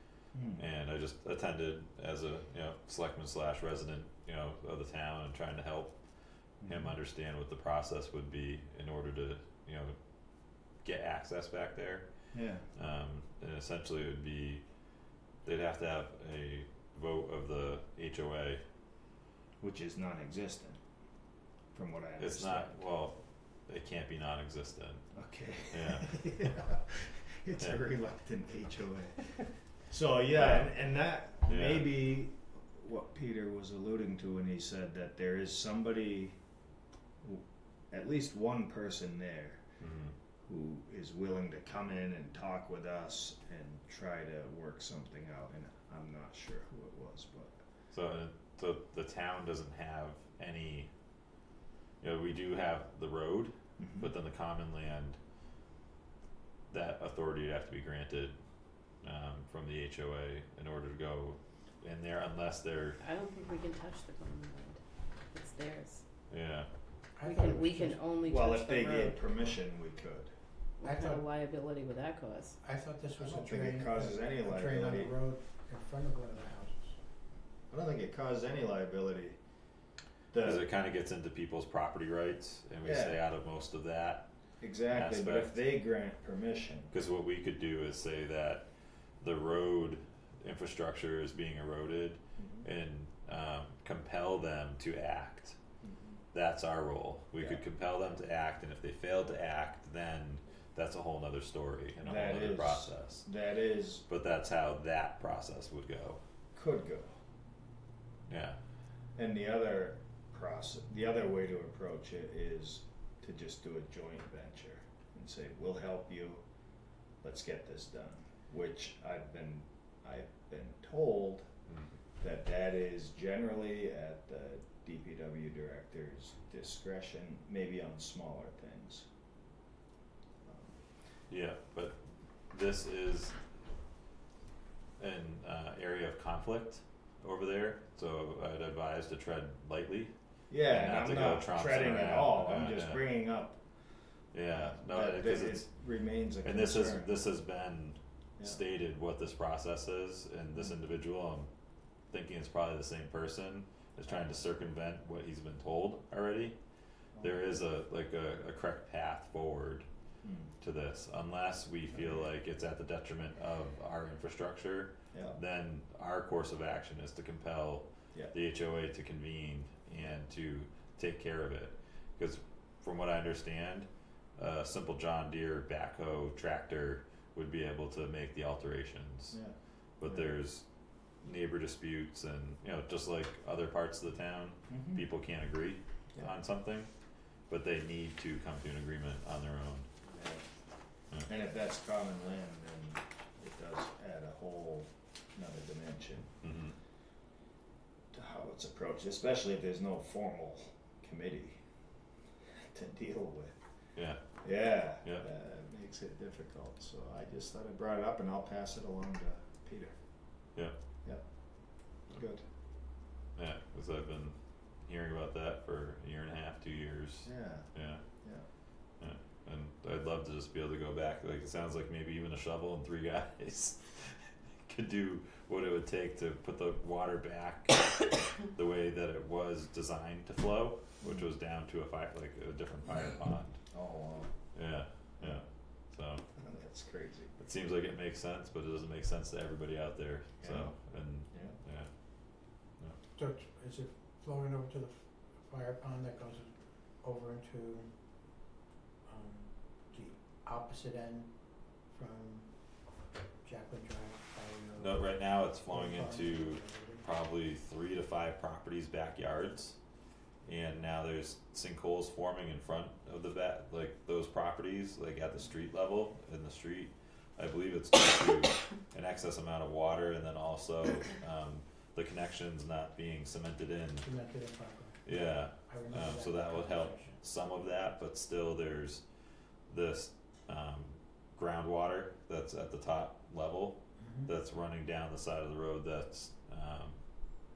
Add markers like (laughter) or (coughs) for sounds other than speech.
Hmm. And I just attended as a, you know, selectman slash resident, you know, of the town and trying to help him Mm-hmm. understand what the process would be in order to, you know, get access back there. Yeah, Um, and essentially it would be, they'd have to have a vote of the HOA. which is non-existent, from what I understand. It's not, well, it can't be non-existent. Okay. Yeah. (laughs) It's Yeah. a reluctant HOA. (laughs) So yeah, and, and that Yeah. may be what Peter was alluding to when he said that there is somebody, w- at least one person there Mm-hmm, who is willing to come in and talk with us and try to work something out. And I'm not sure who it was, but so, uh, so the town doesn't have any, you know, we do have the road, Mm-hmm. But then the common land, that authority would have to be granted um from the HOA in order to go in there unless they're, I don't think we can touch the common land. It's theirs. yeah, I We thought it can, was we just- can only well, touch if they the road. gave permission, we could. I What kind of thought- liability would that cause? I thought this I was a don't think drain, it causes a any a drain on the liability. road in front of one of the houses. I don't think it caused any liability. cause The, it kinda gets into people's property rights and we Yeah. stay out of most of that. exactly, but aspect. if they grant permission, Cause what we could do is say that the road infrastructure is being eroded and um compel them to act. That's our role. We could Yeah. compel them to act and if they fail to act, then that's a whole nother story and a That whole nother is- process. that is But that's how that process would go. could go. Yeah. And the other process, the other way to approach it is to just do a joint venture and say, "We'll help you. Let's get this done." Which I've been, I've been told that that is generally at the DPW director's discretion, maybe on smaller things. Um, Yeah, but this is an uh, area of conflict over there, so I'd advise to tread lightly. Yeah, And not to and go I'm not trouncing treading at around. all. Yeah, I'm just yeah. bringing up Yeah, no, that, because that it's it remains a and this is concern. this has been Yeah. Mm-hmm. stated what this process is, and this individual, I'm thinking it's probably the same person, is trying to circumvent what he's been told already. There Mm-hmm. is a like a, a correct path forward Mm, to this, unless we feel like it's at the detriment of our infrastructure. yeah. then our course of action is to compel Oh. Yeah. the HOA to convene and to take care of it. Because from what I understand, a simple John Deere backhoe tractor would be able to make the alterations. Yeah. But Yeah. there's neighbor disputes and, you know, just like other parts of the town, Mhm. people can't agree Yeah. on something, but they need to come to an agreement on their own. Yeah. And if that's common land, then it does add a whole another dimension Mhm. to how it's approached, especially if there's no formal committee to deal with. Yeah, Yeah, Yeah. uh, it makes it difficult. So I just thought I brought it up, and I'll pass it along to Peter. Yeah. Yep. Good. yeah, because I've been hearing about that for a year and a half, two years. Yeah. Yeah. Yeah. Yeah. And I'd love to just be able to go back. Like it sounds like maybe even a shovel and three (laughs) guys could do what it would take to put the water (coughs) back the way that it was designed to flow, Mm-hmm. which was down to a fire like a different (coughs) fire pond. Oh, wow. (laughs) Yeah. Yeah. So that's crazy. it seems like it makes sense, but it doesn't make sense to everybody out there. So and Yeah. yeah. So it's, is it flowing over to the f- fire pond that goes over into, um, the opposite end from Jacqueline Drive, Fire No, Road? right now it's flowing Fire Pond, into whatever. probably three to five properties' backyards. And now there's sinkholes forming in front of the vet, like those properties, like at the street level, in the street. I believe it's due to an excess amount of water and then also, um, the connections not being cemented in. Cemented in properly. Yeah, I remember um, that. so that would help conversation. some of that, but still there's this, um, groundwater that's at the top level Mhm. that's running down the side of the road that's um,